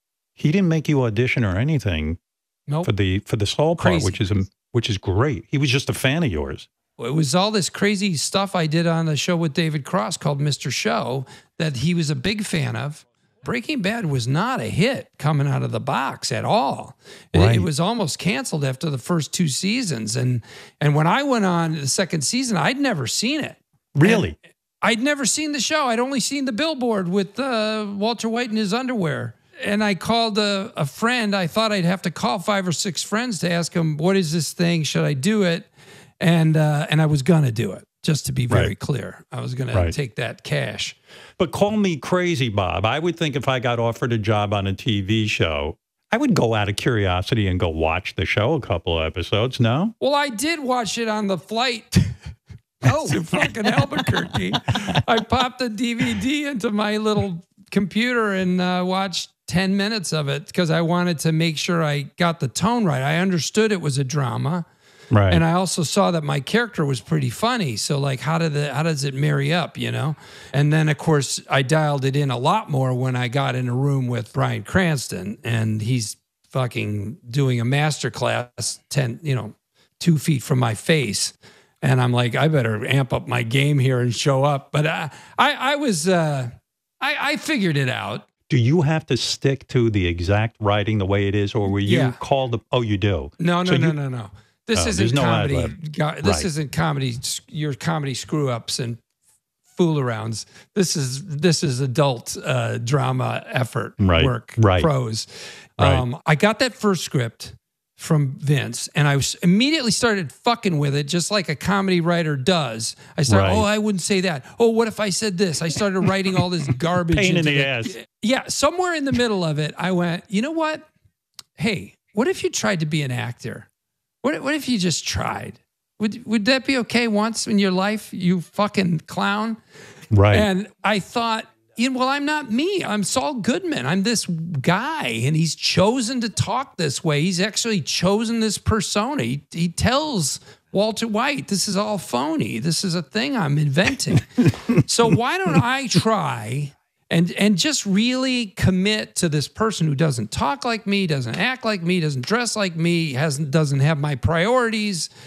he didn't make you audition or anything Nope. for the for the Saul part, which is which is great. He was just a fan of yours. it was all this crazy stuff I did on the show with David Cross called Mr. Show that he was a big fan of. Breaking Bad was not a hit coming out of the box at all. It- It, was almost canceled after the first two seasons. And and when I went on the second season, I'd never seen it. Really? I'd never seen the show. I'd only seen the billboard with uh, Walter White in his underwear. And I called a, a friend. I thought I'd have to call five or six friends to ask them, "What is this thing? Should I do it?" And uh, and I was gonna do it. Just to be very Right. clear, I was gonna take that cash. But call me crazy, Bob. I would think if I got offered a job on a TV show, I would go out of curiosity and go watch the show a couple of episodes. No, Well, I did watch it on the flight. Oh, to fucking Albuquerque. I popped the DVD into my little computer and uh, watched 10 minutes of it because I wanted to make sure I got the tone right. I understood it was a drama. right? And I also saw that my character was pretty funny. So like how did the how does it marry up, you know? And then of course I dialed it in a lot more when I got in a room with Bryan Cranston and he's fucking doing a master class 10, you know, two feet from my face. And I'm like, I better amp up my game here and show up. But I I, I was uh I, I figured it out. do you have to stick to the exact writing the way it is, or were you Yeah. called? Oh, you do. No, no, So no, you- no, no. This Oh, isn't no comedy. ad-lib. This Right. isn't comedy. Your comedy screw ups and fool arounds. This is this is adult uh, drama effort Right, work right. prose. Right. Um, I got that first script from Vince, and I was immediately started fucking with it, just like a comedy writer does. I started, Right. oh, I wouldn't say that. Oh, what if I said this? I started writing all this garbage. Pain in into the ass. Yeah, somewhere in the middle of it, I went, you know what? Hey, what if you tried to be an actor? What, what if you just tried? Would, would that be okay once in your life, you fucking clown? Right. And I thought, you know, well, I'm not me. I'm Saul Goodman. I'm this guy, and he's chosen to talk this way. He's actually chosen this persona. He, he tells Walter White, this is all phony. This is a thing I'm inventing. so why don't I try and and just really commit to this person who doesn't talk like me, doesn't act like me, doesn't dress like me, hasn't doesn't have my priorities.